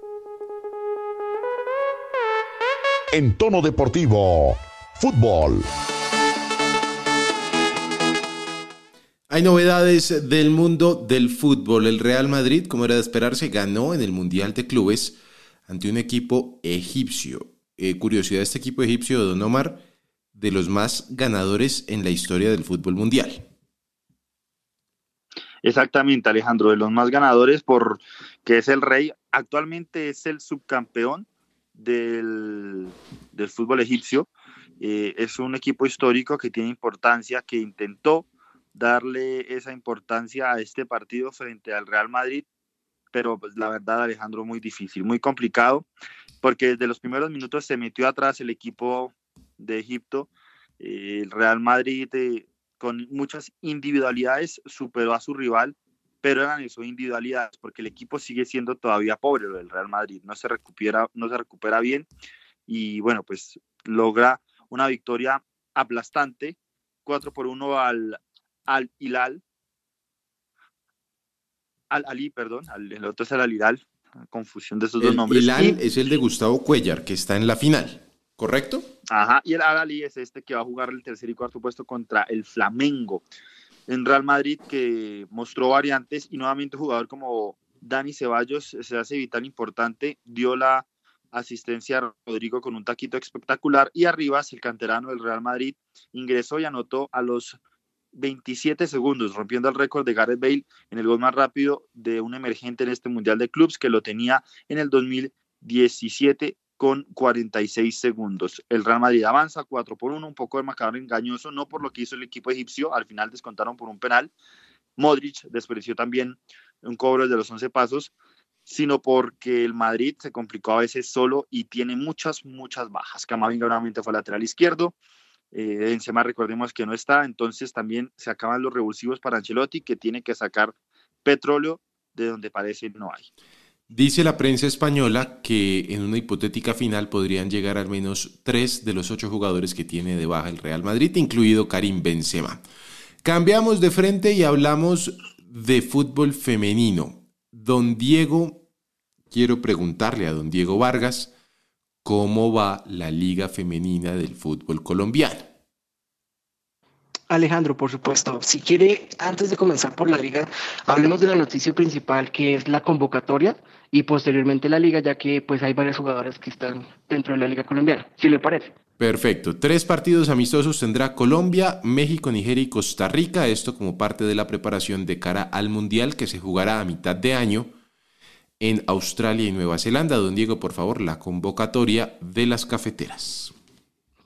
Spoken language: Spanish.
En tono deportivo, fútbol. Hay novedades del mundo del fútbol. El Real Madrid, como era de esperarse, ganó en el Mundial de Clubes ante un equipo egipcio. Eh, curiosidad, este equipo egipcio de Don Omar, de los más ganadores en la historia del fútbol mundial. Exactamente, Alejandro, de los más ganadores porque es el rey. Actualmente es el subcampeón del, del fútbol egipcio. Eh, es un equipo histórico que tiene importancia, que intentó darle esa importancia a este partido frente al Real Madrid pero pues, la verdad, Alejandro, muy difícil, muy complicado, porque desde los primeros minutos se metió atrás el equipo de Egipto. Eh, el Real Madrid, eh, con muchas individualidades, superó a su rival, pero eran eso, individualidades, porque el equipo sigue siendo todavía pobre, lo del Real Madrid, no se recupera, no se recupera bien, y bueno, pues logra una victoria aplastante, 4 por 1 al, al Hilal, al Ali, perdón, el otro es el Alidal, confusión de esos dos nombres. El Al es el de Gustavo Cuellar, que está en la final, ¿correcto? Ajá, y el Al Ali es este que va a jugar el tercer y cuarto puesto contra el Flamengo. En Real Madrid, que mostró variantes y nuevamente un jugador como Dani Ceballos se hace vital importante, dio la asistencia a Rodrigo con un taquito espectacular y arriba el canterano del Real Madrid ingresó y anotó a los 27 segundos, rompiendo el récord de Gareth Bale en el gol más rápido de un emergente en este Mundial de Clubs que lo tenía en el 2017 con 46 segundos. El Real Madrid avanza 4 por 1, un poco de macabro engañoso, no por lo que hizo el equipo egipcio, al final descontaron por un penal. Modric despreció también un cobro de los 11 pasos, sino porque el Madrid se complicó a veces solo y tiene muchas, muchas bajas. Camavinga nuevamente fue lateral izquierdo, eh, recordemos que no está, entonces también se acaban los revulsivos para Ancelotti que tiene que sacar petróleo de donde parece no hay. Dice la prensa española que en una hipotética final podrían llegar al menos tres de los ocho jugadores que tiene de baja el Real Madrid, incluido Karim Benzema. Cambiamos de frente y hablamos de fútbol femenino. Don Diego, quiero preguntarle a don Diego Vargas, cómo va la Liga Femenina del Fútbol Colombiano. Alejandro, por supuesto. Si quiere, antes de comenzar por la liga, hablemos de la noticia principal que es la convocatoria y posteriormente la liga, ya que pues hay varias jugadoras que están dentro de la liga colombiana, si le parece. Perfecto. Tres partidos amistosos tendrá Colombia, México, Nigeria y Costa Rica. Esto como parte de la preparación de cara al Mundial que se jugará a mitad de año en Australia y Nueva Zelanda. Don Diego, por favor, la convocatoria de las cafeteras.